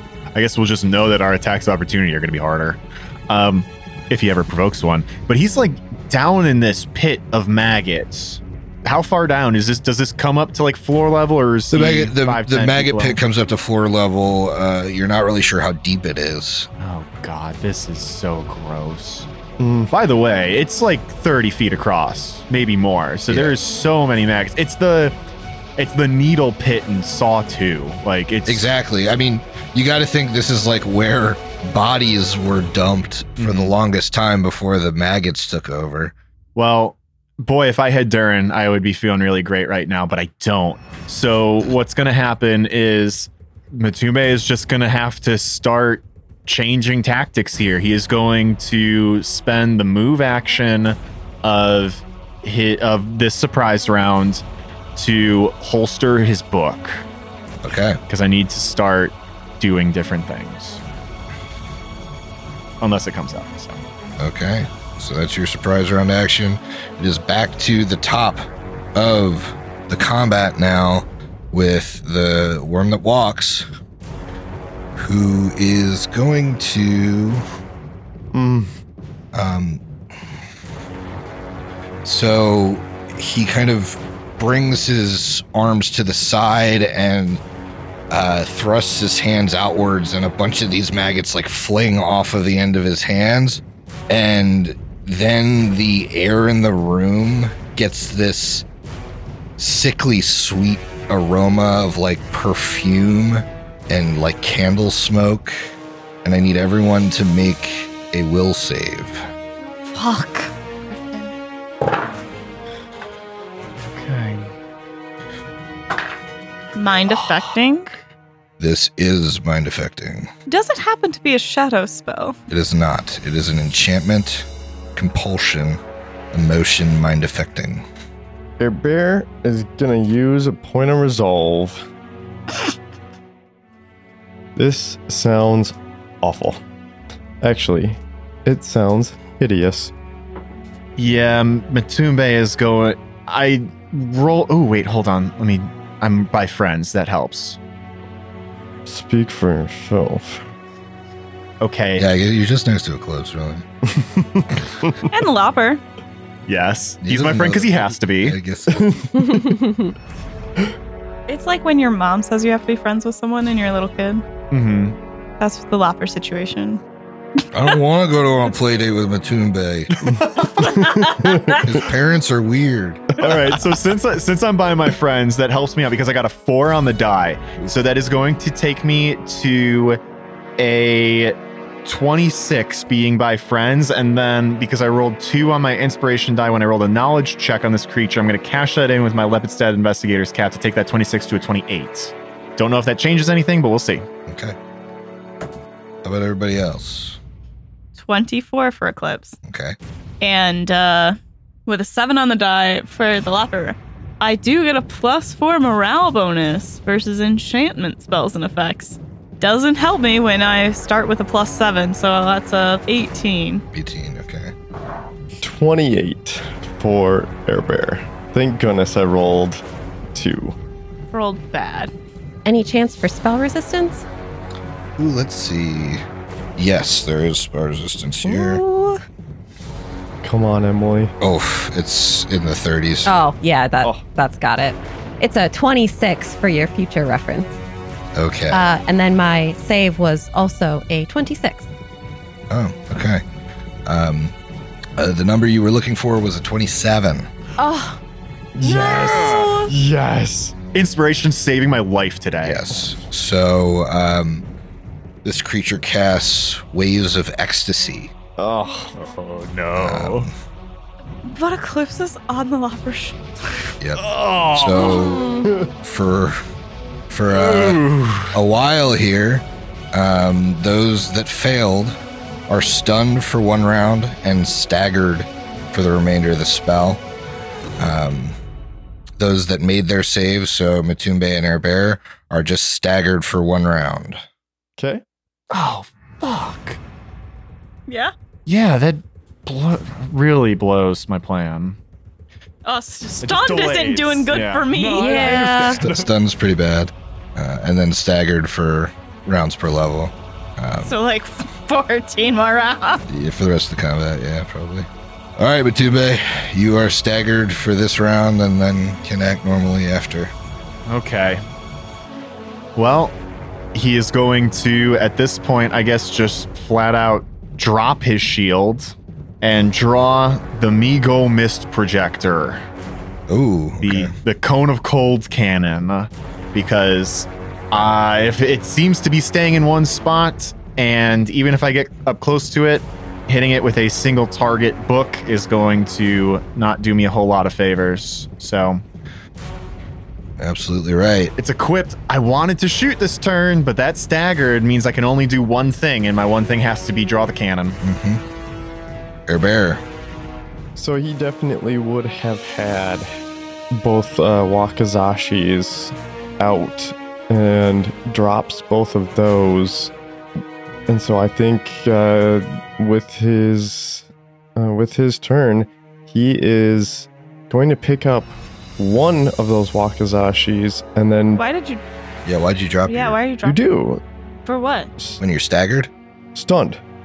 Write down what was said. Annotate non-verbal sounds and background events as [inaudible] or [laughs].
I guess we'll just know that our attacks of opportunity are going to be harder um, if he ever provokes one. But he's like down in this pit of maggots. How far down is this? Does this come up to like floor level or is The he maggot, the, five, the 10 feet maggot below? pit comes up to floor level. Uh, you're not really sure how deep it is. Oh god, this is so gross. Mm. By the way, it's like 30 feet across, maybe more. So Yeah. there's so many maggots. It's the it's the needle pit in Saw 2. Like it's Exactly. I mean, you got to think this is like where bodies were dumped for Mm-hmm. the longest time before the maggots took over. Well, boy, if I had Durin, I would be feeling really great right now, but I don't. So what's gonna happen is Matume is just gonna have to start changing tactics here. He is going to spend the move action of hit of this surprise round to holster his book Okay. because I need to start doing different things. Unless it comes out. So. Okay. So that's your surprise round action. It is back to the top of the combat now with the worm that walks, who is going to. Mm. Um, so he kind of brings his arms to the side and uh, thrusts his hands outwards, and a bunch of these maggots like fling off of the end of his hands. And then the air in the room gets this sickly sweet aroma of like perfume and like candle smoke. And I need everyone to make a will save. Fuck. Okay. [sighs] Mind affecting? This is mind affecting. Does it happen to be a shadow spell? It is not. It is an enchantment, compulsion, emotion, mind affecting. Bear Bear is gonna use a point of resolve. [laughs] this sounds awful. Actually, it sounds hideous. Yeah, M- Matumbe is going. I roll. Oh wait, hold on. Let me. I'm by friends. That helps. Speak for yourself. Okay. Yeah, you- you're just next to a close, really. And Lopper. Yes, he's Neither my friend because he mother- has to be. I guess. It's like when your mom says you have to be friends with someone and you're a little kid. Mm-hmm. That's the Lopper [laughs] situation. I don't [laughs] want to go on a play date with Matumbe. His parents are weird. All right, so since I, since I'm by my friends, that helps me out because I got a four on the die. So that is going to take me to a 26 being by friends, and then because I rolled two on my inspiration die when I rolled a knowledge check on this creature, I'm going to cash that in with my Lepidstad Investigator's Cap to take that 26 to a 28. Don't know if that changes anything, but we'll see. Okay. How about everybody else? 24 for Eclipse. Okay. And uh, with a 7 on the die for the Lopper, I do get a plus 4 morale bonus versus enchantment spells and effects. Doesn't help me when I start with a plus 7, so that's a 18. 18. Okay. 28 for Air Bear. Thank goodness I rolled two. Rolled bad. Any chance for spell resistance? Ooh, let's see. Yes, there is spell resistance here. Ooh. Come on, Emily. Oh, it's in the 30s. Oh, yeah, that Oh. that's got it. It's a 26 for your future reference. Okay. Uh, and then my save was also a 26. Oh, okay. Um, uh, the number you were looking for was a 27. Oh, Yes. Yes. Inspiration saving my life today. Yes. So um, this creature casts waves of ecstasy. Oh, Oh no. Um, But Eclipse is on the Lopper shoulder. yep. oh. So for for uh, a while here, um, those that failed are stunned for one round and staggered for the remainder of the spell. Um, those that made their saves, so Matumbe and Air Bear, are just staggered for one round. okay. oh fuck. yeah? Yeah, that blo- really blows my plan. Oh, stunned isn't delays. doing good Yeah. for me. No, I- I yeah. St- [laughs] stuns pretty bad, uh, and then staggered for rounds per level. Um, So like [laughs] 14 more rounds. Yeah, for the rest of the combat, yeah, probably. All right, Batube, you are staggered for this round and then can act normally after. Okay. Well, he is going to, at this point, I guess, just flat out drop his shield and draw the Migo Mist Projector, Ooh, the, okay. the Cone of Cold Cannon, because uh, if it seems to be staying in one spot, and even if I get up close to it, hitting it with a single target book is going to not do me a whole lot of favors. So absolutely right. It's equipped. I wanted to shoot this turn, but that staggered means I can only do one thing, and my one thing has to be draw the cannon. Mm-hmm. Air Bear, So he definitely would have had both uh, Wakazashis out and drops both of those. And so I think uh, with his uh, with his turn, he is going to pick up one of those Wakazashis, and then Why did you? yeah, why'd you drop? Yeah, your- why are you you dropping? do For what? s- When you're staggered, stunned.